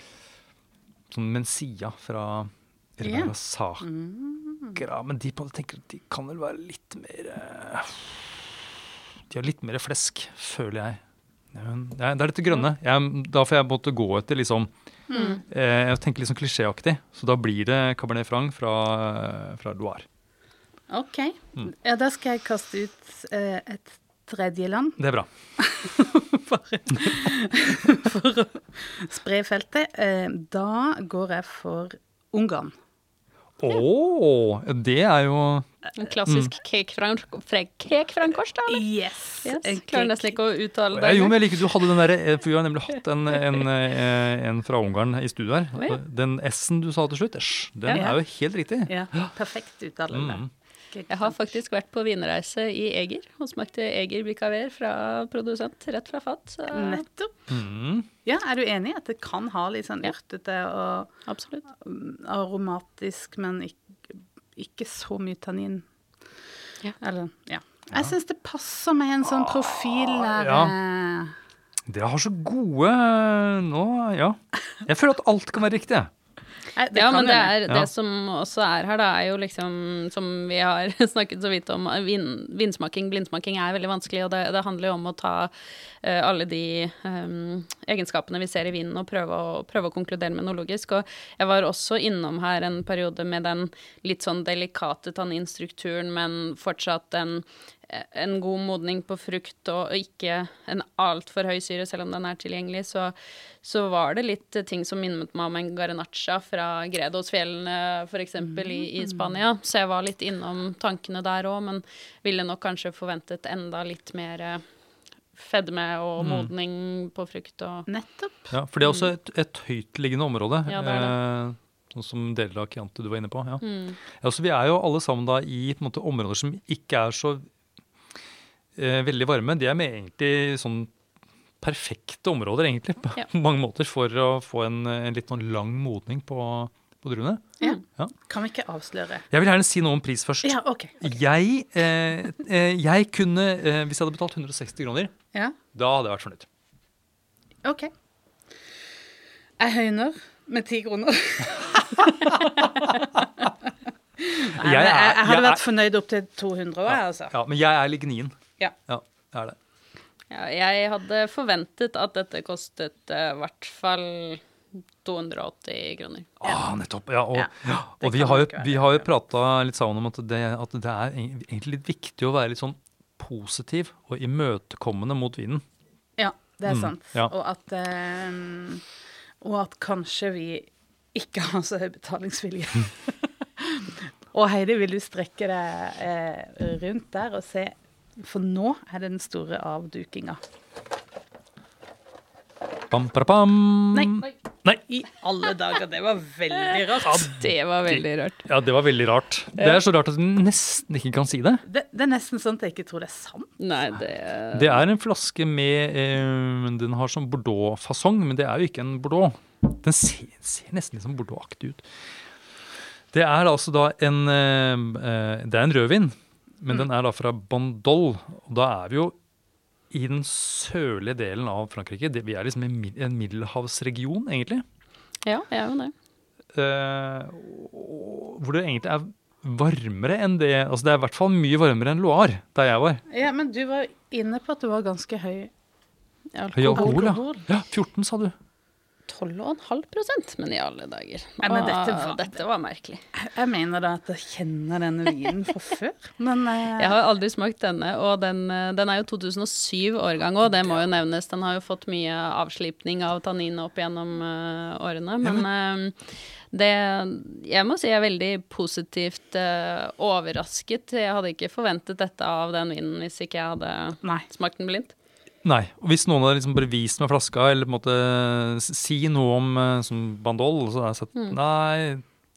sånn Mencia fra Ribera Sacra. Mm. Men de, tenker, de kan vel være litt mer eh, De har litt mer flesk, føler jeg. Det er, dette grønne. Jeg, da får jeg måtte gå etter liksom mm. eh, Jeg tenker litt sånn klisjéaktig. Så da blir det Cabernet Franc fra, fra Loire. OK. Mm. Ja, da skal jeg kaste ut eh, et tredjeland. Det er bra. Bare for å spre feltet. Eh, da går jeg for Ungarn. Å, oh, det er jo En klassisk mm. cake-frankors, da? Yes. yes. Klarer nesten ikke å uttale det. Jo, men jeg liker du hadde den der, eh, for Vi har nemlig hatt en, en, eh, en fra Ungarn i studio her. Den S-en du sa til slutt, den ja. er jo helt riktig. Ja, Perfekt uttale. Mm. Jeg har faktisk vært på vinreise i Eger og smakte Eger Bicaver fra produsent, rett fra fat. Så. Nettopp. Mm. Ja, Er du enig i at det kan ha litt sånn urtete og Absolutt. aromatisk, men ikke, ikke så mye tannin? Ja. Eller, ja. Jeg syns det passer med en sånn profil der ja. Det har så gode nå, ja. Jeg føler at alt kan være riktig. Nei, ja, men det, er, det som også er her, da, er jo liksom, som vi har snakket så vidt om, vin, vinsmaking, blindsmaking er veldig vanskelig, og det, det handler jo om å ta uh, alle de um, egenskapene vi ser i vinen, og prøve å, prøve å, konkludere med noe logisk. Og jeg var også innom her en periode med den litt sånn delikate tanninstrukturen, men fortsatt en en god modning på frukt og ikke en altfor høy syre, selv om den er tilgjengelig, så, så, var det litt ting som minnet meg om en garnacha fra Gredosfjellene f.eks. I, i mm. Spania. Så jeg var litt innom tankene der òg, men ville nok kanskje forventet enda litt mer eh, fedme og mm. modning mm. på frukt og Nettopp. Ja, for det er også et, et høytliggende område. Ja, det er det. Eh, Sånn som deler av Chianti du var inne på. Ja. Mm. ja så vi er jo alle sammen da i måte, områder som ikke er så veldig varme, de er med egentlig sånn perfekte områder, egentlig, på ja. mange måter, for å få en, en litt sånn lang modning på, på druene. Ja. ja. Kan vi ikke avsløre? Jeg vil gjerne si noe om pris først. Ja, ok. okay. Jeg, eh, eh, jeg, kunne, eh, hvis jeg hadde betalt 160 kroner, ja. da hadde jeg vært fornøyd. OK. Jeg høyner med ti kroner. Nei, jeg, er, jeg, hadde vært fornøyd opp til 200 år, ja, altså. Ja, men jeg er litt gnien. Ja. ja det er det. Ja, jeg hadde forventet at dette kostet i uh, hvert fall 280 kroner. Ah, nettopp. Ja, og, ja, og vi, har jo, vi har jo prata litt sammen om at det, at det, er egentlig litt viktig å være litt sånn positiv og imøtekommende mot vinen. Ja, det er mm, sant. Ja. Og, at, um, og at kanskje vi ikke har så høy betalingsvilje. og Heidi, vil du strekke deg eh, rundt der og se for nå er det den store avdukinga. Bam, para, bam. Nei. Nei. I alle dager, det var veldig rart. Det var veldig rart. Ja, det var veldig rart. Det er så rart at du nesten ikke kan si det. Det, det er nesten sånn at jeg ikke tror det er sant. Nei, det Det er en flaske med eh, Den har sånn Bordeaux-fasong, men det er jo ikke en Bordeaux. Den ser, ser nesten litt sånn Bordeaux-aktig ut. Det er altså da en eh, eh, Det er en rødvin, men den er da fra Bandol. Og da er vi jo i den sørlige delen av Frankrike. Vi er liksom i en middelhavsregion, egentlig. Ja, jeg er jo det. Eh, hvor det egentlig er varmere enn det Altså det er i hvert fall mye varmere enn Loire, der jeg var. Ja, Men du var inne på at du var ganske høy Høy alkohol, ja. Alkohol. Ja, 14, sa du. 12,5% men i alle dager. Nei, men dette var- dette var merkelig. Jeg mener da at jeg kjenner denne vinen fra før, men uh... Jeg har aldri smakt denne, og den, eh, den er jo 2007-årgang òg, det må jo nevnes. Den har jo fått mye avslipning av tanninene opp gjennom uh, årene, men uh, det Jeg må si jeg er veldig positivt overrasket. Jeg hadde ikke forventet dette av den vinen hvis ikke jeg hadde Nei. smakt den blindt. Nei. og Hvis noen har liksom bare vist meg flaska, eller på en måte si noe om eh, som Bandol, så har jeg sagt nei.